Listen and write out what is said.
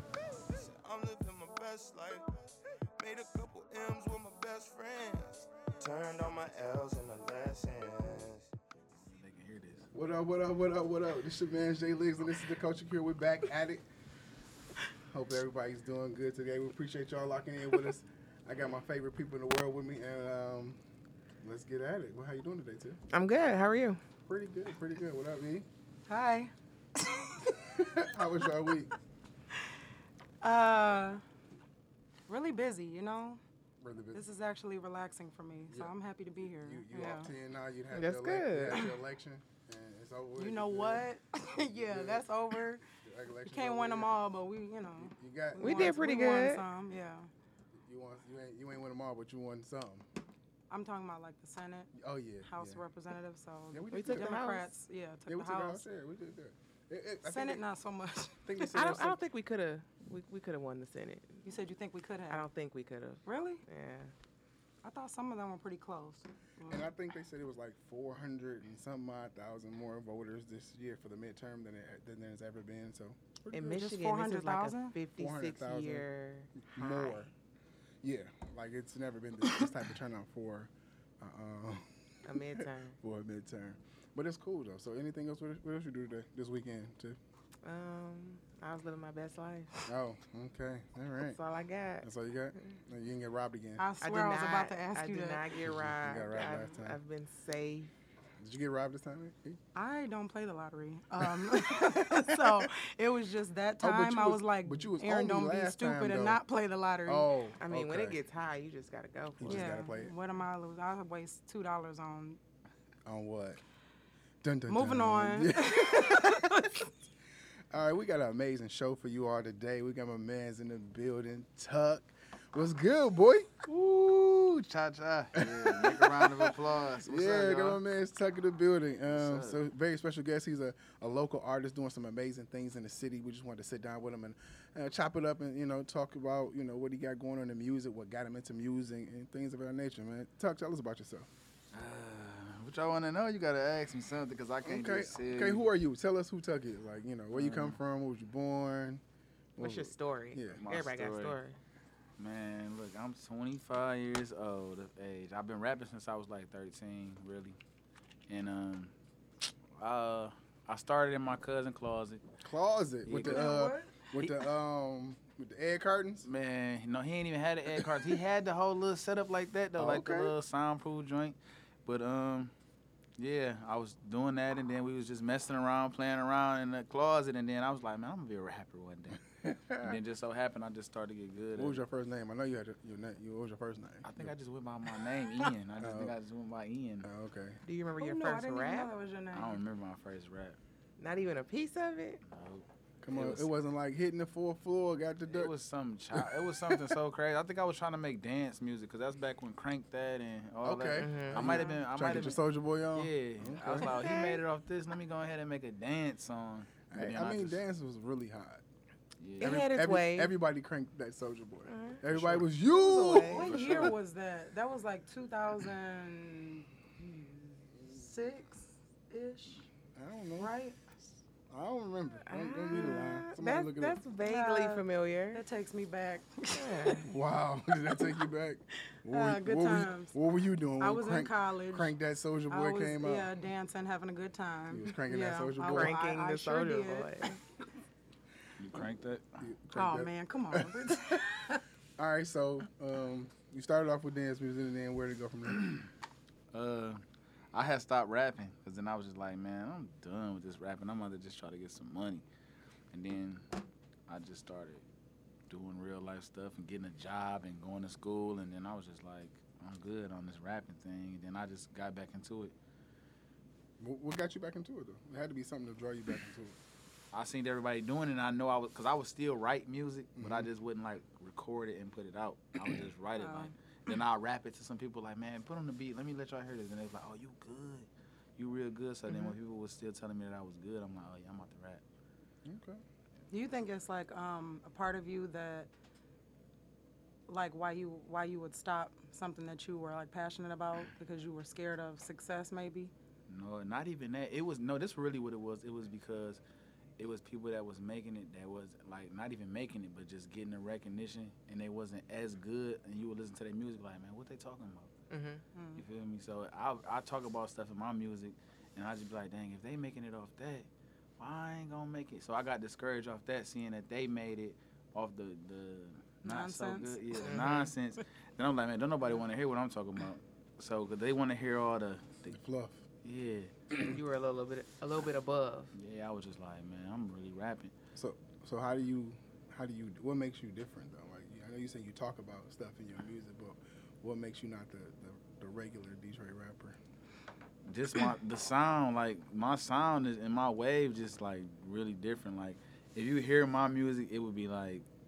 Said I'm living my best life. Made a couple M's with my best friends. Turned all my L's into lessons. They can hear this. What up, what up, what up, what up? This your man Jay Liggs, and this is the Culture Cure. We're back at it. Hope everybody's doing good today. We appreciate y'all locking in with us. I got my favorite people in the world with me, and um, let's get at it. Well, how you doing today, too? I'm good. How are you? Pretty good, pretty good. What up, E? Hi. how was your week? Uh, really busy, you know? Really busy. This is actually relaxing for me, so Yeah. I'm happy to be here. You, you yeah. off 10 now. You had That's your, elec- good. you had your election, and it's over. with. You know good. what? yeah, good. that's over. Your election's You can't over win them with. all, but we, you know, You got. we you did won- pretty we won good. some, yeah. You, won, you ain't you ain't win them all, but you won some. I'm talking about like the Senate, Oh yeah. House of yeah. Representatives. So Yeah, we the did good. Democrats. Yeah, took Yeah, the we took our House. share. We did good. It- it- I think Senate, they- not so much. I think they said I it don't, was I don't some- think we could have. We, we could have won the Senate. You said you think we could have. I don't think we could have. Really? Yeah. I thought some of them were pretty close. And I think they said it was like 400 and some odd thousand more voters this year for the midterm than it, than there's ever been. So pretty In good. Just Michigan, this is like a 400,000? 56 400,000 year high. more. Yeah, like it's never been this, this type of turnout for uh, uh, A midterm. for a midterm. But it's cool though. So anything else? What, what else you do today this weekend? Too? Um, I was living my best life. Oh, okay, all right. That's all I got. That's all you got. You didn't get robbed again. I I did swear I, was not- about to ask I you did that. not get robbed. robbed I've- last time. I've been safe. Did you get robbed this time? Eh? I don't play the lottery. Um, so it was just that Oh, but time you I was- was, like, but you was Aaron, only don't be last stupid time, though." and not play the lottery. Oh, I mean, when it okay. gets high, you just gotta go for You it. just yeah. gotta play it. What am I lose? I waste two dollars on. On what? Dun, dun, Moving on. all right, we got an amazing show for you all today. We got my man's in the building, Tuck. What's good, boy? Ooh, cha cha. Yeah, make a round of applause. What's yeah, up, got y'all? my man's Tuck in the building. Um, What's up? so very special guest. He's a, a local artist doing some amazing things in the city. We just wanted to sit down with him and uh, chop it up and you know talk about you know what he got going on in music, what got him into music, and things of that nature. Man, Tuck, tell us about yourself. Uh, What y'all want to know? You gotta ask me something because I can't Okay, just say. Uh-huh. okay, who are you? Tell us who Tuck is. Like you know where you come from, where was you born? What What's your was- story? Yeah. My Everybody got a story. story. Man, look, I'm 25 years old of age. I've been rapping since I was like 13, really. And um, uh, I started in my cousin closet. closet with Yeah, the you know uh, what? with the um with the egg curtains. Man, no, he ain't even had the ad cards. He had the whole little setup like that though, like the Okay. little soundproof joint. But um, yeah, I was doing that, and then we was just messing around, playing around in the closet, and then I was like, man, I'm gonna be a rapper one day. and then just so happened, I just started to get good. What was at it. your first name? I know you had your, your name. You, what was your first name? I think I just went by my name, Ian. I just think I just went by Ian. Oh, okay. Do you remember Oh, your no, I first didn't even know rap? that was your I don't name. remember my first rap. Not even a piece of it. Nope. Come It on, was- it wasn't like hitting the fourth floor, got the dirt. It was some child. It was something so crazy. I think I was trying to make dance music because that's back when Crank that and all that. Okay. Mm-hmm. Mhm. I might have been. trying I might to get have your been. soldier boy on. Yeah, I was like, he made it off this. Let me go ahead and make a dance song. But Hey, then I mean, just- dance was really hot. Yeah. It had its way. Everybody cranked that soldier boy. Mhm. Everybody sure. was you. It was What For year sure. was that? That was like 2006 ish, I don't know. right? I don't remember. Don't, don't be the line. Ah, Somebody that's look it that's up. vaguely Uh, familiar. That takes me back. Yeah. Wow, did that take you back? What Uh, were- good what were you- times. what were you doing? I when was in crank, college. Crank that soldier boy I was, came out. yeah, dancing, having a good time. You was cranking that yeah, Soulja I Boy. was- I- Ranking I the sure soldier did. boy. You cranked that? You cranked Oh that- man, come on. All right, so um, you started off with dance music, and then where to go from there? Uh, I had stopped rapping because then I was just like, man, I'm done with this rapping. I'm gonna just try to get some money. And then I just started doing real life stuff and getting a job and going to school. And then I was just like, I'm good on this rapping thing. And then I just got back into it. Wh- what got you back into it though? It had to be something to draw you back into it. I seen everybody doing it, and I know I was, because I was still write music, but I just wouldn't like record it and put it out. I would just write it. Oh. Like, then I'll rap it to some people, like, man, put on the beat, let me let y'all hear this. And they was like, oh, you good. You real good. So then when people was still telling me that I was good, I'm like, oh, yeah, I'm about to rap. Okay. Do you think it's like um, a part of you that, like, why you why you would stop something that you were like passionate about because you were scared of success, maybe? No, not even that. It was, no, this really what it was. It was because it was people that was making it that was like not even making it, but just getting the recognition, and they wasn't as good. And you would listen to their music like, man, what they talking about? Mhm. You feel me? So I I talk about stuff in my music, and I just be like, dang, if they making it off that, why I ain't gonna make it? So I got discouraged off that, seeing that they made it off the the not Nonsense. so good, yeah, Mhm. nonsense. Then I'm like, man, don't nobody want to hear what I'm talking about. So 'cause they want to hear all the, the Fluff. yeah. Mm-hmm. You were a little bit a little bit above. Yeah, I was just like, man, I'm really rapping. So how do you, how do you, what makes you different though? Like you- I know you say you talk about stuff in your music, but what makes you not the the, the regular Detroit rapper? Just my the sound, like my sound is and my wave just like really different. Like if you hear my music, it would be like